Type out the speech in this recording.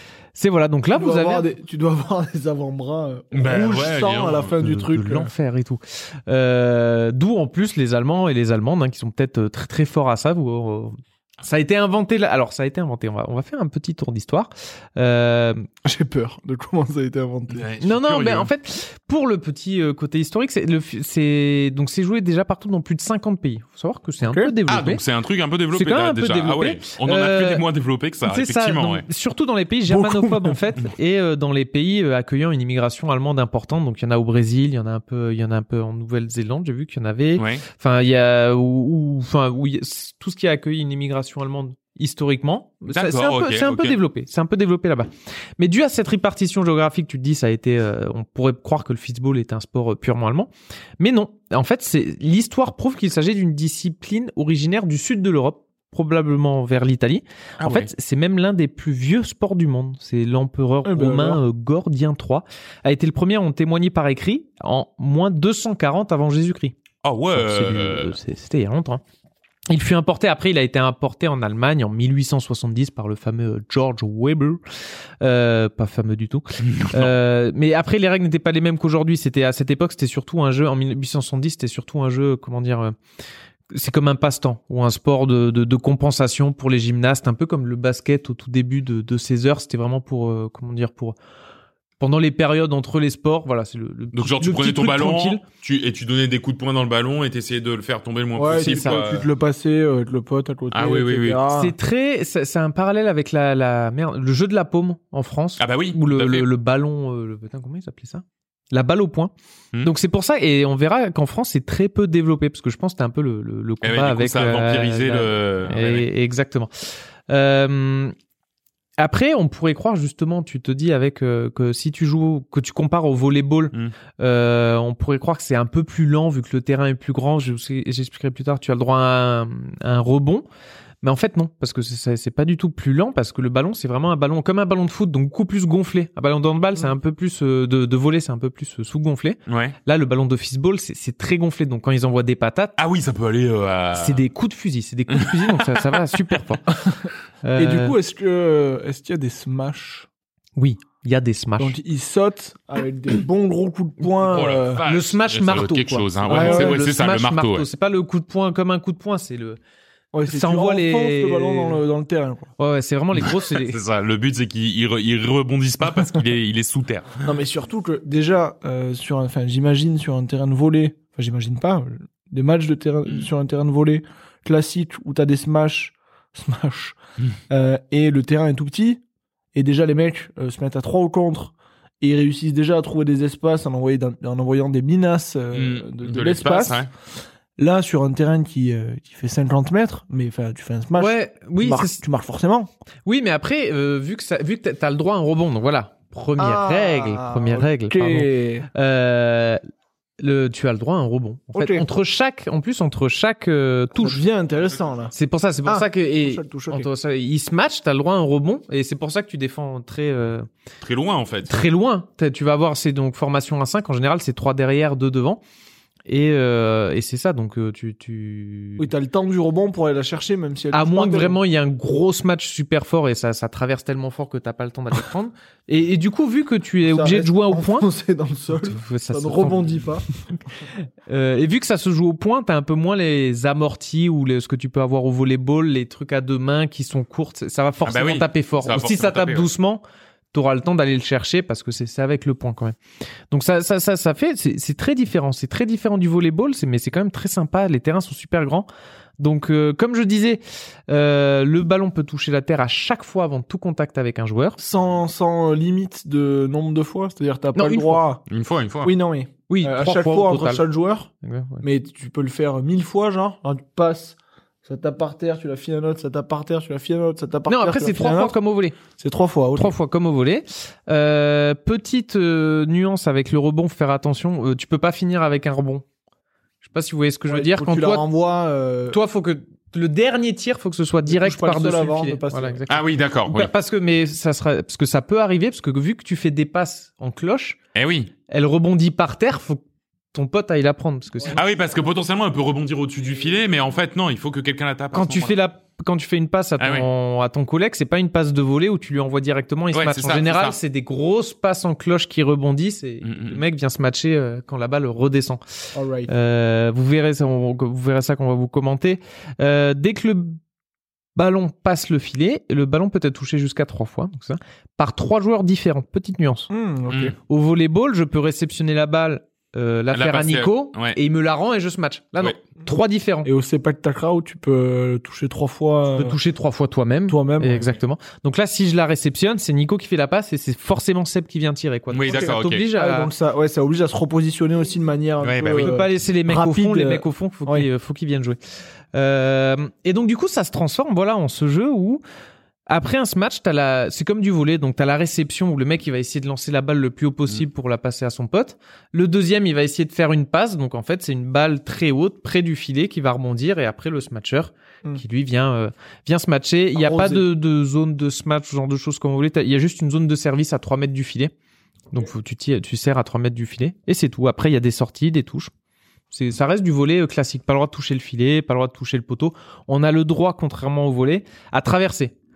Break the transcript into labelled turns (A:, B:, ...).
A: c'est voilà. Donc là,
B: tu,
A: vous
B: dois
A: avez
B: avoir des, tu dois avoir des avant-bras euh,
C: Bah
B: rouge
C: ouais,
B: sang
C: bien.
B: à la fin
A: de-
B: du
A: de
B: truc. euh. là.
A: l'enfer et tout. Euh, D'où en plus les Allemands et les Allemandes hein, qui sont peut-être euh, très très forts à ça. vous, euh, ça a été inventé là. Alors ça a été inventé. On va, on va faire un petit tour d'histoire. Euh,
B: J'ai peur de comment ça a été inventé.
C: Ouais, je suis
A: non non,
C: curieux.
A: mais en fait pour le petit euh, côté historique, c'est le fi- c'est donc c'est joué déjà partout dans plus de 50 pays. Faut savoir que c'est un
B: Ok.
A: peu
C: Ah,
A: développé.
C: donc c'est un truc un peu développé
A: C'est quand même
C: là,
A: un peu
C: déjà. Ah
A: développé.
C: ouais, on en a
A: Euh,
C: fait des moins développés que ça,
A: C'est ça,
C: effectivement.
A: donc,
C: ouais.
A: surtout dans les pays
B: Beaucoup.
A: germanophobes en fait, et euh, dans les pays euh, accueillant une immigration allemande importante. Donc il y en a au Brésil, il y en a un peu, il y en a un peu en Nouvelle-Zélande. J'ai vu qu'il y en avait.
C: Ouais.
A: Enfin, il y a ou, ou- enfin où il y a- c- tout ce qui a accueilli une immigration allemande historiquement, ça- c'est un,
C: D'accord,
A: peu,
C: ok,
A: c'est un peu
C: ok.
A: développé, c'est un peu développé là-bas. Mais dû à cette répartition géographique, tu te dis, ça a été, euh, on pourrait croire que le football est un sport euh, purement allemand, mais non. En fait, c'est l'histoire prouve qu'il s'agit d'une discipline originaire du sud de l'Europe, probablement vers l'Italie.
C: Ah
A: en
C: ouais.
A: fait, c'est même l'un des plus vieux sports du monde. C'est l'empereur
B: Eh ben
A: romain
B: alors.
A: euh, Gordien III a été le premier à en témoigner par écrit en moins 240 avant Jésus-Christ.
C: Ah ouais.
A: Donc, c'est du-
C: euh,
A: c'est- C'était il y a longtemps. hein. Il fut importé, après il a été importé en Allemagne en 1870 par le fameux George Weber. Euh, pas fameux du tout. Euh, mais après les règles n'étaient pas les mêmes qu'aujourd'hui. C'était à cette époque, c'était surtout un jeu, en 1870, c'était surtout un jeu, comment dire, euh, c'est comme un passe-temps ou un sport de, de, de compensation pour les gymnastes, un peu comme le basket au tout début de, de 16 heures. C'était vraiment pour, euh, comment dire, pour... Pendant les périodes entre les sports, voilà, c'est le, le
C: Donc
A: petit-
C: genre tu
A: le
C: prenais
A: petit
C: ton
A: truc
C: ballon
A: tranquille.
C: tu, et tu donnais des coups de poing dans le ballon et t'essayais de le faire tomber le moins
B: Ouais,
C: possible.
B: tu
A: ça.
C: quoi.
B: peux te le passer euh, avec le pote à côté.
C: Ah oui, oui, oui.
B: etc.
A: C'est très, c'est c'est un parallèle avec la, la merde, le jeu de la paume en France,
C: Ah bah oui.
A: ou le,
C: tout à fait.
A: le- le ballon, euh, le, putain, comment ils appelaient ça La balle au point.
C: Hmm.
A: Donc c'est pour ça, et on verra qu'en France c'est très peu développé, parce que je pense que c'était un peu le, le, le
C: Eh
A: combat euh,
C: ouais, du coup,
A: avec.
C: ça a
A: euh,
C: vampirisé
A: la-
C: le.
A: et- Exactement. Euh, Après, on pourrait croire justement, tu te dis avec euh, que si tu joues, que tu compares au volleyball,
C: Mm.
A: euh, on pourrait croire que c'est un peu plus lent vu que le terrain est plus grand. Je vous sais- J'expliquerai plus tard. Tu as le droit à un, à un rebond, mais en fait non, parce que c'est- c'est c'est pas du tout plus lent parce que le ballon c'est vraiment un ballon comme un ballon de foot, donc beaucoup plus gonflé. Un ballon d'handball
C: Mm.
A: c'est un peu plus euh, de, de volet, c'est un peu plus euh, sous gonflé.
C: Ouais.
A: Là, le ballon de fistball c'est- c'est très gonflé, donc quand ils envoient des patates.
C: Ah oui, ça peut aller euh, à.
A: C'est des coups de fusil, c'est des coups de fusil, donc ça, ça va super fort.
B: Et du
A: Euh,
B: coup, est-ce que est-ce qu'il y a des smash
A: oui, il y a des smash.
B: Donc ils sautent avec des bons gros coups de poing.
C: Oh la
B: euh,
C: vache.
A: le smash
C: Ça doit être
A: marteau,
C: quelque
A: quoi.
C: chose, hein.
B: Ouais,
C: Ouais, c'est
B: ouais,
C: ouais, c'est ça, le marteau. ouais.
A: C'est pas le coup de poing comme un coup de poing, c'est le.
B: ouais, c'est
A: Ça
B: tu
A: envoie les-
B: enfonces le ballon dans le, dans le terrain. quoi.
A: Ouais, ouais, c'est vraiment les grosses. c'est les-
C: C'est ça. Le but, c'est qu'ils ils re- ils rebondissent pas parce qu'il est, il est sous terre.
B: Non, mais surtout que déjà euh, sur, un- enfin, j'imagine sur un terrain de volley, enfin, j'imagine pas euh, des matchs de terrain
A: Mm.
B: sur un terrain de volley classique où t'as des smash, smash,
C: Mm.
B: euh, et le terrain est tout petit. Et déjà les mecs euh, se mettent à trois au contre. Et ils réussissent déjà à trouver des espaces en, envoyer dans- en envoyant des menaces euh,
C: Mm.
B: de, de l'espace.
C: ouais.
B: Là, sur un terrain qui, euh, qui fait 50 mètres, mais enfin, tu fais un smash.
A: Ouais,
B: tu,
A: oui,
B: marques,
A: c'est-
B: tu marques forcément.
A: oui, mais après, euh, vu que ça, vu que t'as- t'as le droit à un rebond, donc voilà. Première
B: Ah,
A: règle, première
B: ok.
A: règle. pardon. Euh, le, tu as le droit à un rebond. En fait,
B: Ok.
A: entre chaque, en plus entre chaque euh,
B: Touche.
A: touche.
B: bien intéressant, là.
A: C'est pour ça, c'est pour
B: Ah,
A: ça que et,
B: Touche, touche, ok.
A: entre ça, il se match, t'as le droit à un rebond, et c'est pour ça que tu défends très. euh,
C: Très loin, en fait.
A: très loin. T'as- Tu vas avoir c'est donc formation à 5 en général, c'est 3 derrière, 2 devant. Et, euh, et c'est ça donc euh, tu tu
B: Oui, t'as le temps du rebond pour aller la chercher, même si elle
A: à
B: touche
A: moins que
B: pas,
A: vraiment il y ait un gros match super fort et ça ça traverse tellement fort que t'as pas le temps d'aller prendre. Et, et du coup vu que tu es
B: Ça
A: obligé de
B: reste
A: jouer au point,
B: enfoncé dans le sol.
A: ça,
B: Ça
A: se-
B: ne rebondit pas.
A: Euh, et vu que ça se joue au point, t'as un peu moins les amortis ou les- ce que tu peux avoir au volleyball, les trucs à deux mains qui sont courtes, ça va forcément
C: Ah bah oui,
A: taper fort.
C: ça va
A: si ça
C: forcément
A: tape
C: taper, ouais.
A: doucement, t'auras le temps d'aller le chercher parce que c'est c'est avec le point quand même. Donc ça, ça, ça, ça fait, c'est c'est très différent. C'est très différent du volleyball, c'est- mais c'est quand même très sympa. Les terrains sont super grands. Donc euh, comme je disais, euh, le ballon peut toucher la terre à chaque fois avant tout contact avec un joueur.
B: Sans, sans euh, limite de nombre de fois. C'est-à-dire, t'as
A: Non,
B: pas le
A: une
B: droit.
C: Une fois, une fois.
B: Oui, non, mais.
A: Oui,
B: euh, à
A: trois
B: chaque
A: fois,
B: fois,
A: au
B: entre
A: total.
B: chaque joueur.
A: Ouais, ouais.
B: Mais tu peux le faire mille fois, genre. Hein, tu passes. Ça tape par terre, tu la files à un autre, ça tape par terre, tu la files à un autre, ça tape par
A: Non,
B: terre.
A: après
B: tu la
A: c'est
B: files
A: trois
B: à un
A: fois
B: autre.
A: comme au volet.
B: C'est trois fois. ok.
A: Trois fois comme au volet. Euh, petite euh, nuance avec le rebond, faut faire attention. euh, tu peux pas finir avec un rebond. Je sais pas si vous voyez ce que je veux
B: Ouais,
A: dire.
B: faut que
A: Quand
B: tu la
A: toi,
B: renvoies, euh,
A: toi, faut que le dernier tir, faut que ce soit direct
B: touche pas le
A: par
B: sol
A: dessus.
B: avant
A: filet.
B: de passer.
A: Voilà, exactement.
C: Ah oui, d'accord.
A: Ou
C: Oui.
A: pas- Parce que mais ça sera parce que ça peut arriver parce que vu que tu fais des passes en cloche,
C: Eh oui.
A: elle rebondit par terre. Faut que ton pote aille la prendre parce que sinon-
C: Ah oui, parce que potentiellement, elle peut rebondir au-dessus du filet, mais en fait, non, il faut que quelqu'un la tape. à
A: quand
C: ce
A: tu fais la quand tu fais une passe à
C: Ah
A: ton, à ton collègue, c'est pas une passe de volée où tu lui envoies directement, il se
C: Ouais,
A: match.
C: c'est
A: En
C: ça, c'est
A: général,
C: ça.
A: c'est des grosses passes en cloche qui rebondissent et
C: Mm, mm.
A: le mec vient se matcher euh, quand la balle redescend.
B: alright.
A: Euh, vous verrez ça, on- vous verrez ça qu'on va vous commenter. Euh, dès que le ballon passe le filet, le ballon peut être touché jusqu'à trois fois, donc ça, par trois joueurs différents. Petite nuance.
B: Hmm, ok.
C: moment-là. Mm.
A: Au volleyball, je peux réceptionner la balle, euh, la
C: La
A: faire à
C: passer,
A: Nico,
C: ouais.
A: et il me la rend et je se match. Là, non.
C: Ouais.
A: Trois différents.
B: Et au CEPAC Takra où tu peux le toucher trois fois
A: Tu peux
B: euh,
A: toucher trois fois toi-même.
B: toi-même.
A: Et Exactement. Donc là, si je la réceptionne, c'est Nico qui fait la passe et c'est forcément Seb qui vient tirer. Quoi. Donc
C: Oui,
A: ça
C: d'accord, ok.
A: t'oblige
B: Ah,
A: à-
B: donc ça, ouais, ça oblige à se repositionner aussi de manière. un
C: Ouais,
B: peu,
C: bah oui.
A: On peut
B: euh,
A: pas laisser les mecs au fond,
B: rapide,
A: les
B: euh,
A: mecs au fond, faut
B: ouais.
A: qu'ils faut qu'ils viennent jouer. Euh, et donc du coup, ça se transforme voilà en ce jeu où après un smash, t'as la, c'est comme du volet, donc t'as la réception où le mec il va essayer de lancer la balle le plus haut possible pour la passer à son pote. Le deuxième, il va essayer de faire une passe, donc en fait c'est une balle très haute près du filet qui va rebondir et après le smasher
B: Mm.
A: qui lui vient euh, vient se matcher. Il n'y a
B: Arroser.
A: pas de, de zone de smash, ce genre de choses comme vous voulez. T'as- Il y a juste une zone de service à 3 mètres du filet. Donc faut- tu, tires- tu serres à 3 mètres du filet et c'est tout. Après il y a des sorties, des touches. C'est, ça reste du volet euh, classique. Pas le droit de toucher le filet, pas le droit de toucher le poteau. On a le droit, contrairement au volet, à traverser.